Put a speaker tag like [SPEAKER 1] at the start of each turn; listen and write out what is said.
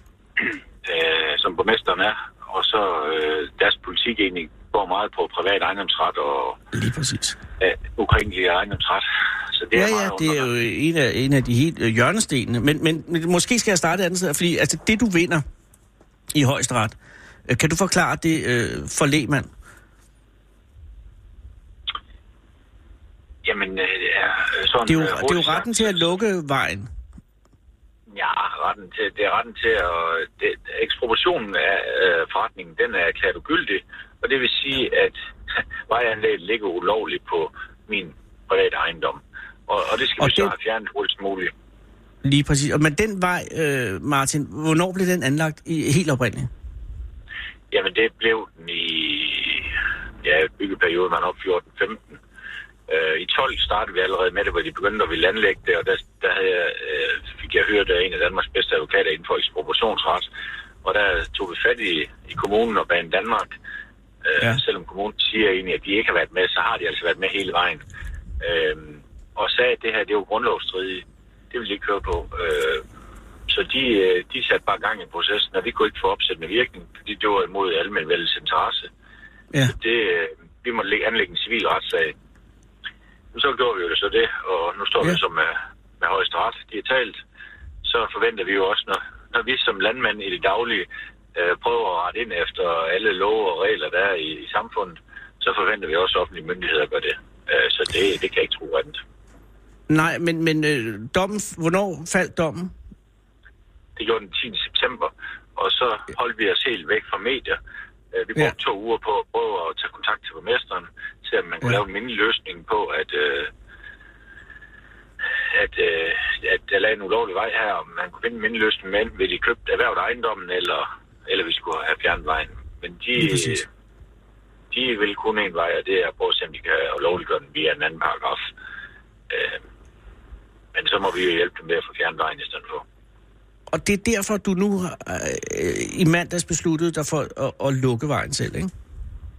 [SPEAKER 1] øh, som borgmesteren er, og så øh, deres politik egentlig går meget på privat ejendomsret og
[SPEAKER 2] Lige præcis.
[SPEAKER 1] øh, ukrænkelig ejendomsret. Så det
[SPEAKER 2] Ja,
[SPEAKER 1] er meget
[SPEAKER 2] ja, det er jo
[SPEAKER 1] underligt.
[SPEAKER 2] en af, en af de helt øh, hjørnestenene. Men, men, men måske skal jeg starte et andet sted, fordi altså, det du vinder i højesteret, øh, kan du forklare det øh, for lægmand?
[SPEAKER 1] Jamen, øh, ja, sådan,
[SPEAKER 2] Det er, jo,
[SPEAKER 1] øh,
[SPEAKER 2] det er jo
[SPEAKER 1] hurtigt
[SPEAKER 2] retten
[SPEAKER 1] sagt.
[SPEAKER 2] til at lukke vejen.
[SPEAKER 1] Ja, retten til, det er retten til at... Det, ekspropriationen af øh, forretningen, den er erklæret ugyldig, og det vil sige, at vejanlægget ligger ulovligt på min private ejendom. Og, og det skal
[SPEAKER 2] Og
[SPEAKER 1] og vi det... så
[SPEAKER 2] det-
[SPEAKER 1] have fjernet hurtigst muligt.
[SPEAKER 2] Lige præcis. Og, men den vej, øh, Martin, hvornår blev den anlagt i, helt oprindeligt?
[SPEAKER 1] Jamen, det blev den i ja, byggeperioden, man op 14-15. Øh, I 12 startede vi allerede med det, hvor de begyndte at ville anlægge det, og der, der havde jeg, øh, fik jeg hørt af en af Danmarks bedste advokater inden for ekspropriationsret. Og der tog vi fat i, i kommunen og banen Danmark. Øh,
[SPEAKER 2] Ja.
[SPEAKER 1] ja. Selvom kommunen siger egentlig, at de ikke har været med, så har de altså været med hele vejen. Øh, og sagde, at det her, det er jo grundlovsstridigt. Det vil de ikke køre på. Øh, så de, øh, de satte bare gang i processen, og vi kunne ikke få opsættende virkning, fordi det var imod almenvældets interesse.
[SPEAKER 2] Ja.
[SPEAKER 1] Det, øh, vi måtte lægge- anlægge en civil retssag. Så gjorde vi jo så det, og nu står ja. vi
[SPEAKER 2] Ja.
[SPEAKER 1] som med, med højesteret. De har talt. Så forventer vi jo også, når, når vi som landmænd i det daglige øh, prøver at rette ind efter alle love og regler, der er i, i samfundet, så forventer vi også at offentlige myndigheder gør det. Øh, så det, det kan jeg ikke tro andet.
[SPEAKER 2] Nej, men, men øh, dommen, hvornår faldt dommen?
[SPEAKER 1] Det gjorde den 10. september, og så holdt vi os helt væk fra medier. Øh, Vi brugte ja. to uger på at prøve at tage kontakt til borgmesteren, til at man kunne
[SPEAKER 2] Ja.
[SPEAKER 1] ja. lave en mindre løsning på, at, øh, at, øh, at der lagde en ulovlig vej her, om man kunne finde en mindre løsning med, enten ved de købte erhvervet ejendommen, eller, eller vi skulle have fjernet vejen. Men de,
[SPEAKER 2] Lige præcis.
[SPEAKER 1] de vil kun en vej, og det er at prøve at se, om de kan lovliggøre den via en anden paragraf. Øh, men så må vi jo hjælpe dem med at få fjernet vejen i stedet for.
[SPEAKER 2] Og det er derfor, du nu øh, i mandags besluttede dig for at, at lukke vejen selv, ikke?